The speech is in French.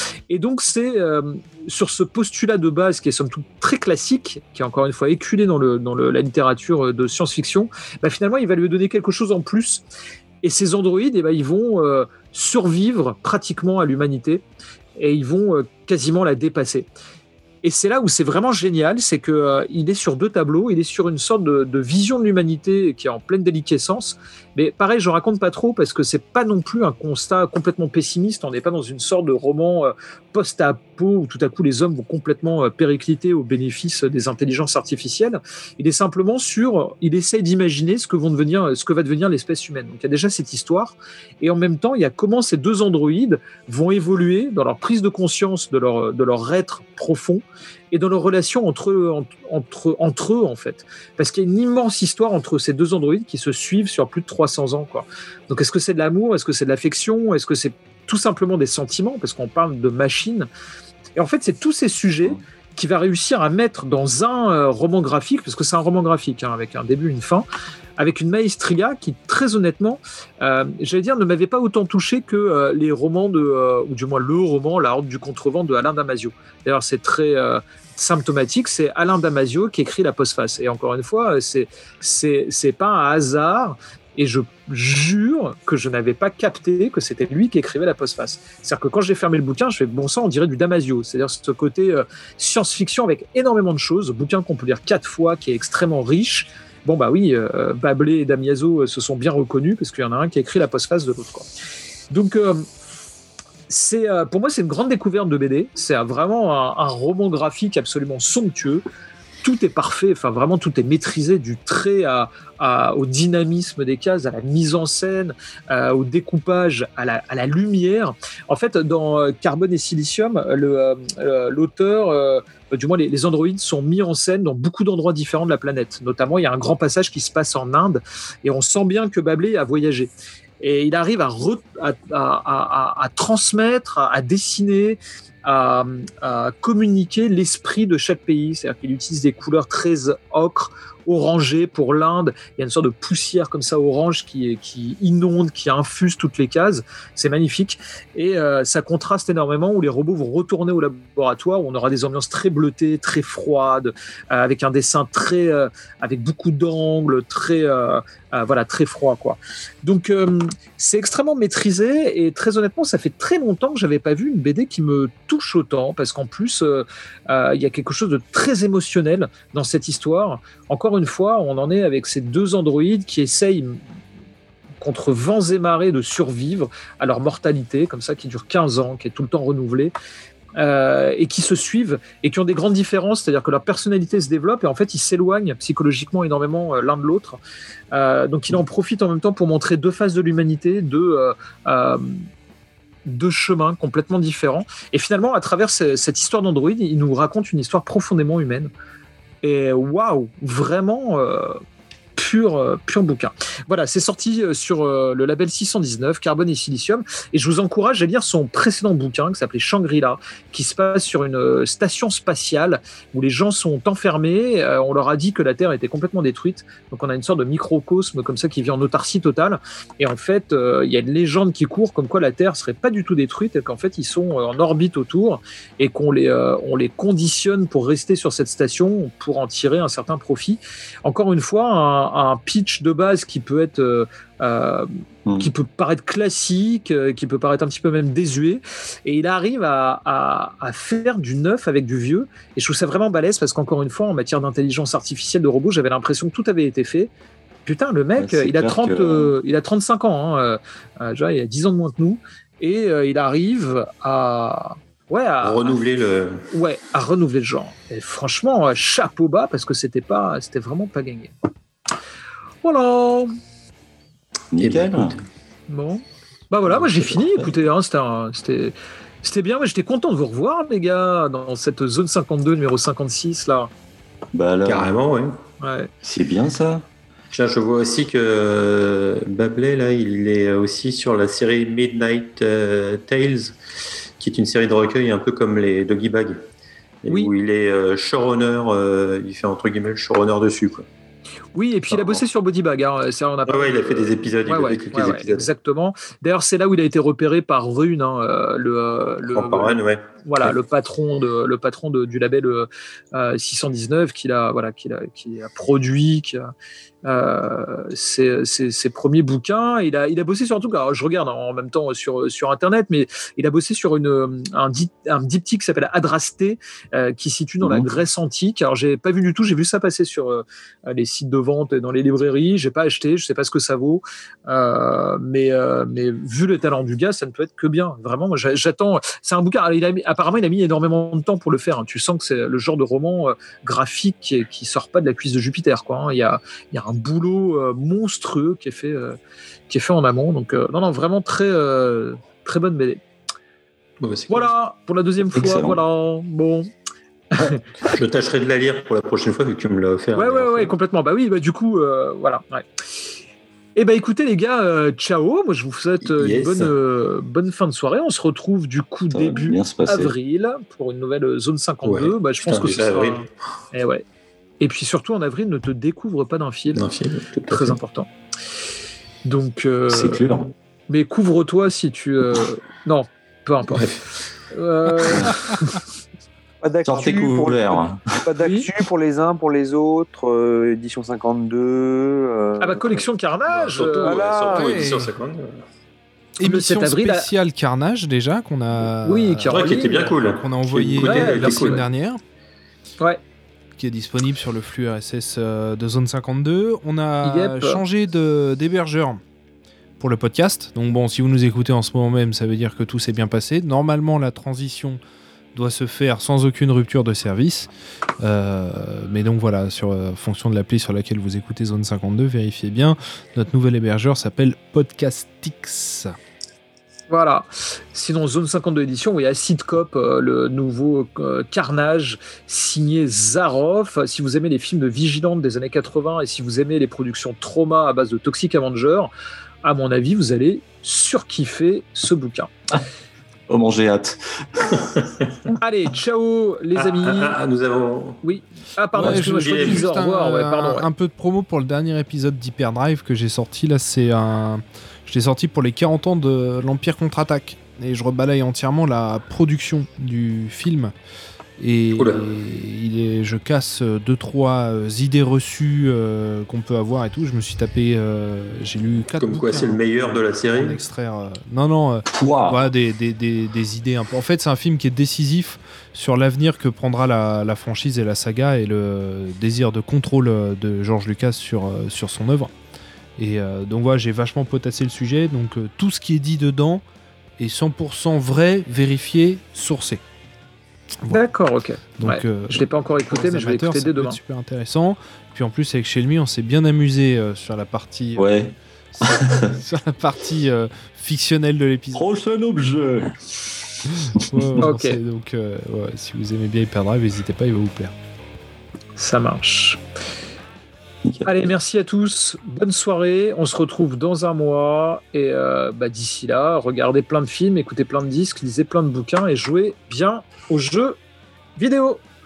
Et donc, c'est euh, sur ce postulat de base qui est somme toute très classique, qui est encore une fois éculé dans, la littérature de science-fiction, bah, finalement, il va lui donner quelque chose en plus. Et ces androïdes, eh ben, ils vont euh, survivre pratiquement à l'humanité et ils vont euh, quasiment la dépasser. Et c'est là où c'est vraiment génial, c'est que euh, est sur deux tableaux, il est sur une sorte de vision de l'humanité qui est en pleine déliquescence. Mais pareil, je raconte pas trop parce que c'est pas non plus un constat complètement pessimiste. On n'est pas dans une sorte de roman euh, post-apo où tout à coup les hommes vont complètement euh, péricliter au bénéfice des intelligences artificielles. Il est simplement sur, il essaye d'imaginer ce que vont devenir, ce que va devenir l'espèce humaine. Donc il y a déjà cette histoire, et en même temps il y a comment ces deux androïdes vont évoluer dans leur prise de conscience de leur de leur être profond et dans leur relation entre eux, en- entre, entre eux en fait. Parce qu'il y a une immense histoire entre ces deux androïdes qui se suivent sur plus de 300 ans. Quoi. Donc est-ce que c'est de l'amour? Est-ce que c'est de l'affection? Est-ce que c'est tout simplement des sentiments? Parce qu'on parle de machines. Et en fait, c'est tous ces sujets qui va réussir à mettre dans un euh, roman graphique, parce que c'est un roman graphique, hein, avec un début, une fin, avec une maestria qui, très honnêtement, euh, j'allais dire, ne m'avait pas autant touché que euh, les romans de, euh, ou du moins le roman La Horde du Contrevent de Alain Damasio. D'ailleurs, c'est très euh, symptomatique, c'est Alain Damasio qui écrit la postface. Et encore une fois, c'est c'est pas un hasard. Et je jure que je n'avais pas capté que c'était lui qui écrivait la postface. C'est-à-dire que quand j'ai fermé le bouquin, je fais bon sang, on dirait du Damasio. C'est-à-dire ce côté science-fiction avec énormément de choses, bouquin qu'on peut lire quatre fois, qui est extrêmement riche. Bon bah oui, euh, Bablé et Damiazo euh, se sont bien reconnus parce qu'il y en a un qui a écrit la postface de l'autre. Donc euh, euh, pour moi c'est une grande découverte de BD. C'est vraiment un, roman graphique absolument somptueux. Tout est parfait, enfin vraiment tout est maîtrisé du trait au dynamisme des cases, à la mise en scène, au découpage, à la, lumière. En fait, dans Carbone et Silicium, l'auteur, du moins les, androïdes, sont mis en scène dans beaucoup d'endroits différents de la planète. Notamment, il y a un grand passage qui se passe en Inde et on sent bien que Bablé a voyagé. Et il arrive à, à, transmettre, à, à dessiner, à, à communiquer l'esprit de chaque pays. C'est-à-dire qu'il utilise des couleurs très ocre, orangées pour l'Inde. Il y a une sorte de poussière comme ça orange qui, qui inonde, qui infuse toutes les cases. C'est magnifique. Et euh, ça contraste énormément où les robots vont retourner au laboratoire, où on aura des ambiances très bleutées, très froides, euh, avec un dessin très, euh, avec beaucoup d'angles, très, euh, voilà, très froid, quoi. Donc, euh, c'est extrêmement maîtrisé et très honnêtement, ça fait très longtemps que j'avais pas vu une BD qui me touche autant parce qu'en plus, euh, euh, il y a quelque chose de très émotionnel dans cette histoire. Encore une fois, on en est avec ces deux androïdes qui essayent contre vents et marées de survivre à leur mortalité, comme ça, qui dure 15 ans, qui est tout le temps renouvelée. Euh, et qui se suivent et qui ont des grandes différences, c'est-à-dire que leur personnalité se développe et en fait ils s'éloignent psychologiquement énormément euh, l'un de l'autre. Euh, donc il en profite en même temps pour montrer deux faces de l'humanité, deux, deux chemins complètement différents. Et finalement, à travers ce- cette histoire d'Android, il nous raconte une histoire profondément humaine. Et waouh, vraiment pur, euh, pur bouquin. Voilà, c'est sorti euh, sur euh, le label 619, Carbone et Silicium. Et je vous encourage à lire son précédent bouquin qui s'appelait Shangri-La, qui se passe sur une station spatiale où les gens sont enfermés. On leur a dit que la Terre était complètement détruite. Donc on a une sorte de microcosme comme ça qui vit en autarcie totale. Et en fait, il y a une légende qui court comme quoi la Terre serait pas du tout détruite et qu'en fait ils sont en orbite autour et qu'on les, on les conditionne pour rester sur cette station pour en tirer un certain profit. Encore une fois, un pitch de base qui peut être euh, euh, Mm. qui peut paraître classique, euh, qui peut paraître un petit peu même désuet, et il arrive à, à- à faire du neuf avec du vieux. Et je trouve ça vraiment balèze parce qu'encore une fois, en matière d'intelligence artificielle de robots, j'avais l'impression que tout avait été fait. Putain, le mec, Ouais, il, a clair 30, que- euh, il a 35 ans, hein, euh, déjà, il a 10 ans de moins que nous, et il arrive à. Ouais, à, renouveler le. ouais, à renouveler le genre. Et franchement, chapeau bas parce que c'était pas, c'était vraiment pas gagné. Voilà. Nickel. Eh ben, écoute, Bon. Bah voilà, moi j'ai fini. Écoutez, hein, c'était c'était c'était bien. mais J'étais content de vous revoir, les gars, dans cette zone 52, numéro 56 là. Bah alors, Carrément, ouais. Ouais. c'est bien ça. Tiens, je vois aussi que euh, Bablé, là, il est aussi sur la série Midnight euh, Tales, qui est une série de recueils un peu comme les Doggy Bag. Oui. Où il est euh, showrunner, euh, il fait entre guillemets le showrunner dessus. Quoi. Oui, et puis il a bossé sur Body Bag. hein. Ça, on a Ah pas- ouais, il a fait des épisodes, Ouais, ouais, ouais, épisodes. exactement. D'ailleurs, c'est là où il a été repéré par Rune, hein, euh, le, euh, voilà, le patron de le patron de- du label euh, euh, 619 qu'il a voilà qu'il a qui a produit qui a, euh, ses, ses- ses premiers bouquins. Il a il a bossé sur un truc alors je regarde en même temps sur sur internet mais il a bossé sur une un, di- un diptyque qui s'appelle Adrasté euh, qui situe dans la Mhm. Grèce antique. Alors j'ai pas vu du tout. J'ai vu ça passer sur euh, les sites de vente et dans les librairies. J'ai pas acheté. Je sais pas ce que ça vaut. Euh, mais mais vu le talent du gars ça ne peut être que bien. Vraiment moi j'attends. C'est un bouquin. Alors, il a mis- apparemment il a mis énormément de temps pour le faire hein. tu sens que c'est le genre de roman graphique qui, qui sort pas de la cuisse de Jupiter quoi hein. il y a il y a un boulot euh, monstrueux qui est fait euh, qui est fait en amont donc euh, non non vraiment très très bonne BD Bon, bah, cool. voilà pour la deuxième fois Excellent. voilà bon Je tâcherai de la lire pour la prochaine fois vu que tu me l'as offert. Ouais, ouais, ouais, complètement. Bah oui, bah du coup, euh, voilà. Ouais. Eh ben écoutez les gars, euh, ciao. Moi je vous souhaite euh, une bonne, euh, bonne fin de soirée. On se retrouve du coup Ça début avril pour une nouvelle zone 52. Ouais. Bah, je pense Putain, que ce sera. avril. Eh ouais. Et puis surtout en avril, ne te découvre pas d'un film. D'un film, tout à Très fait. important. Donc. euh, C'est clair. Mais couvre-toi si tu. euh, Non, peu importe. Bref. Euh, Pas d'actu pour, couvert. pas d'actu pour les uns, pour les autres. euh, édition 52. euh, Ah bah collection Carnage. Surtout, euh, ouais, voilà, surtout ouais. édition 52. Émission 7 avril, spéciale Carnage déjà qu'on a Oui, qui C'est vrai qu'il était bien cool. qu'on a envoyé la était semaine cool. dernière. Ouais. Qui est disponible sur le flux RSS euh, de Zone 52. On a Yep. changé d'hébergeur pour le podcast. Donc bon, si vous nous écoutez en ce moment même, ça veut dire que tout s'est bien passé. Normalement, la transition doit se faire sans aucune rupture de service. Euh, mais donc voilà, sur euh, fonction de l'appli sur laquelle vous écoutez Zone 52, vérifiez bien. Notre nouvel hébergeur s'appelle Podcastix. Voilà. Sinon, Zone 52 édition, oui, Acid Cop, euh, le nouveau euh, Carnage signé Zaroff. Si vous aimez les films de Vigilante des années 80 et si vous aimez les productions trauma à base de Toxic Avenger, à mon avis, vous allez surkiffer ce bouquin. Oh, mon j'ai hâte. Allez, ciao les Ah, amis. ah, ah, nous avons. Oui. Ah, pardon, Ouais, je- je je- juste au revoir. un, Ouais, pardon. ouais. un peu de promo pour le dernier épisode d'Hyperdrive que j'ai sorti. Là, c'est un. Je l'ai sorti pour les 40 ans de l'Empire contre-attaque. Et je rebalaye entièrement la production du film. Et, Oula. il est, je casse euh, deux trois euh, idées reçues euh, qu'on peut avoir et tout. Je me suis tapé, euh, j'ai lu quatre Comme quoi, c'est le meilleur de la série. extraire. non, non. Waouh. voilà, des, des- des- des idées un peu. En fait, c'est un film qui est décisif sur l'avenir que prendra la, la franchise et la saga et le désir de contrôle de George Lucas sur, sur son œuvre. Et euh, donc voilà, j'ai vachement potassé le sujet. Donc euh, tout ce qui est dit dedans est 100% vrai, vérifié, sourcé. Voilà. D'accord, ok. Donc, Ouais. euh, Je l'ai pas encore écouté, mais je vais amateurs, écouter ça dès demain. être super intéressant. Puis en plus, avec Shelmy, on s'est bien amusé euh, sur la partie, euh, Ouais. sur la partie euh, fictionnelle de l'épisode. Prochain objet. Ouais, ouais, Ok. c'est- Donc, euh, ouais, si vous aimez bien Hyperdrive, n'hésitez pas, il va vous plaire. Ça marche. Nickel. Allez, merci à tous. Bonne soirée. On se retrouve dans un mois. Et euh, bah, d'ici là, regardez plein de films, écoutez plein de disques, lisez plein de bouquins et jouez bien aux jeux vidéo.